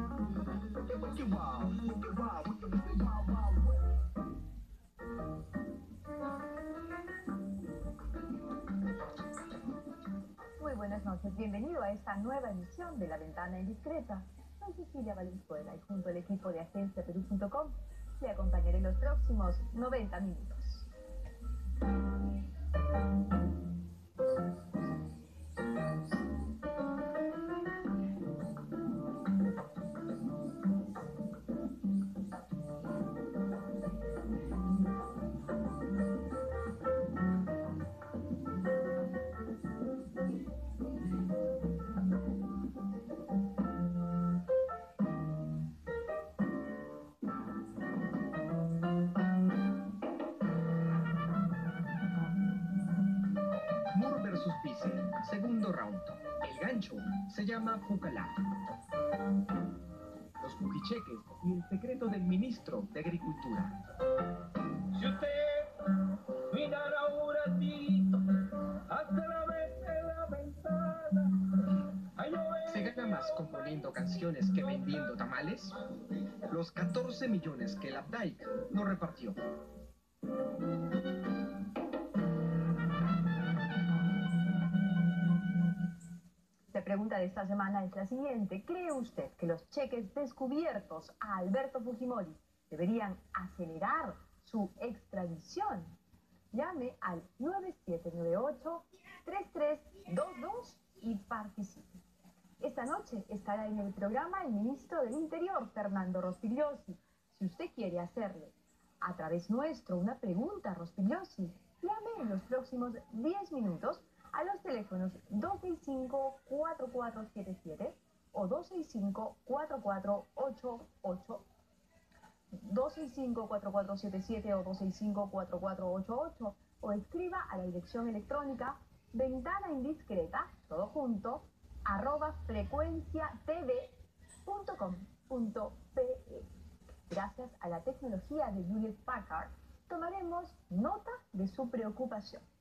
Muy buenas noches, bienvenido a esta nueva emisión de La Ventana Indiscreta. Soy Cecilia Valenzuela y junto al equipo de agenciaperú.com te acompañaré en los próximos 90 minutos. Versus Pise, segundo round. El gancho se llama Pucalá. Los pujicheques y el secreto del ministro de Agricultura. Si usted mirara un ratito hasta la vez de la ventana, ay, yo ¿Se gana más componiendo canciones que vendiendo tamales? Los 14 millones que el Updike no repartió. La pregunta de esta semana es la siguiente. ¿Cree usted que los cheques descubiertos a Alberto Fujimori deberían acelerar su extradición? Llame al 9798-3322 y participe. Esta noche estará en el programa el ministro del Interior, Fernando Rospigliosi. Si usted quiere hacerle a través nuestro una pregunta Rospigliosi, llame en los próximos 10 minutos a los teléfonos 265-4477 o 265-4488. 265-4477 o 265-4488 o escriba a la dirección electrónica ventana indiscreta, todo junto, arroba frecuenciatv.com.pe. Gracias a la tecnología de Juliet Packard, tomaremos nota de su preocupación.